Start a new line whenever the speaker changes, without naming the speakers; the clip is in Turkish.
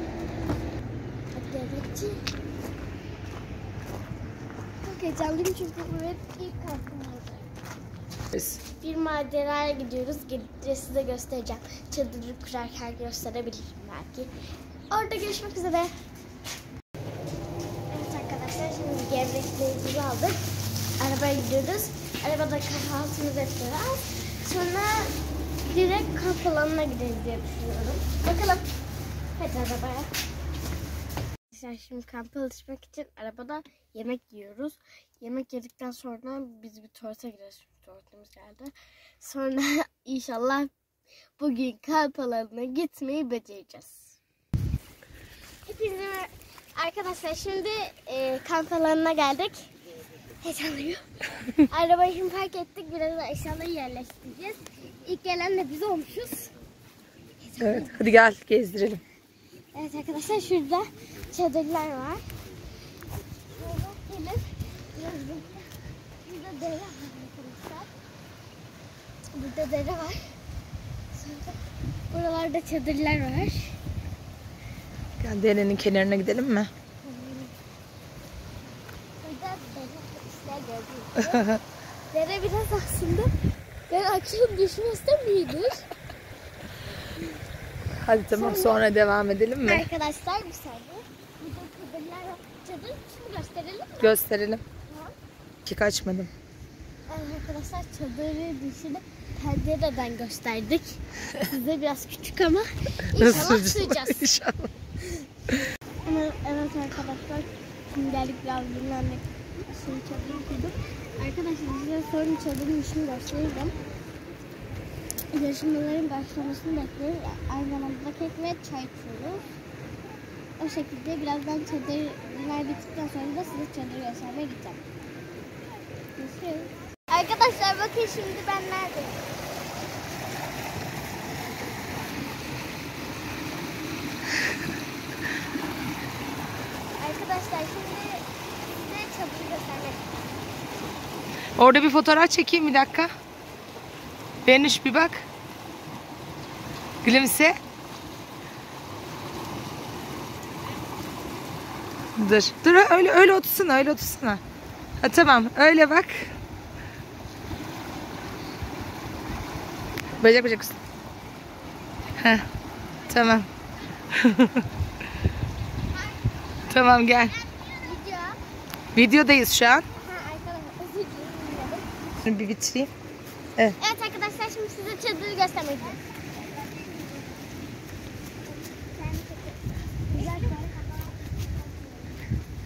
Hadi gevrekçi. Çok heyecanlıyım çünkü bu benim ilk kampım olacak. Bir maceraya gidiyoruz. Gelince size göstereceğim. Çadırı kurarken gösterebilirim belki. Orada görüşmek üzere. Evet arkadaşlar şimdi gevreklerimizi aldık. Arabaya gidiyoruz. Arabada kahvaltımızı yapacağız. Sonra direkt kamp alanına gideriz diye düşünüyorum. Bakalım. Hadi arabaya. Arkadaşlar şimdi kampa alışmak için arabada yemek yiyoruz. Yemek yedikten sonra biz bir tuvalete gideriz. Tuvaletimiz geldi. Sonra inşallah bugün kamp alanına gitmeyi becereceğiz. Hepinize arkadaşlar şimdi e, kamp alanına geldik. Heyecanlıyım. Arabayı şimdi park ettik. Biraz da eşyaları yerleştireceğiz. İlk gelen de biz olmuşuz.
Evet hadi gel gezdirelim.
Evet arkadaşlar şurada çadırlar var. Gelin. Burada dere var arkadaşlar. Burada dere var. Sonra buralarda çadırlar var.
Gel derenin kenarına gidelim mi?
Burada dere gibi. Dere biraz aslında ben akşam düşmezsem iyidir.
Hadi tamam sonra devam edelim mi?
Arkadaşlar bir saniye. Burada çadırlar var. Çadır şimdi gösterelim mi?
Gösterelim.
Tamam.
Ki kaçmadım.
Evet arkadaşlar çadırı dışını pencereden gösterdik. Size biraz küçük ama inşallah sığacağız.
İnşallah.
Ama evet arkadaşlar şimdi geldik biraz dinlenmek. Şimdi çadırı kurduk. Arkadaşlar size sonra çadırın işini göstereceğim. Yarışmaların başlamasını bekliyoruz. Aynı zamanda kek ve çay içiyoruz. O şekilde birazdan çadırlar bittikten sonra da size çadırı göstermeye gideceğim. Görüşürüz. Arkadaşlar bakın şimdi ben neredeyim? Arkadaşlar şimdi size çadırı göstermek
Orada bir fotoğraf çekeyim bir dakika. Beniş bir bak. Gülümse. Dur. Dur öyle öyle otursana öyle otursana. Ha, tamam öyle bak. Bacak bacak üstüne. Heh, tamam. tamam gel.
video.
Videodayız şu an.
Ha arkadaşlar özür dilerim.
Şunu bir bitireyim.
Evet arkadaşlar şimdi size çadırı göstermek.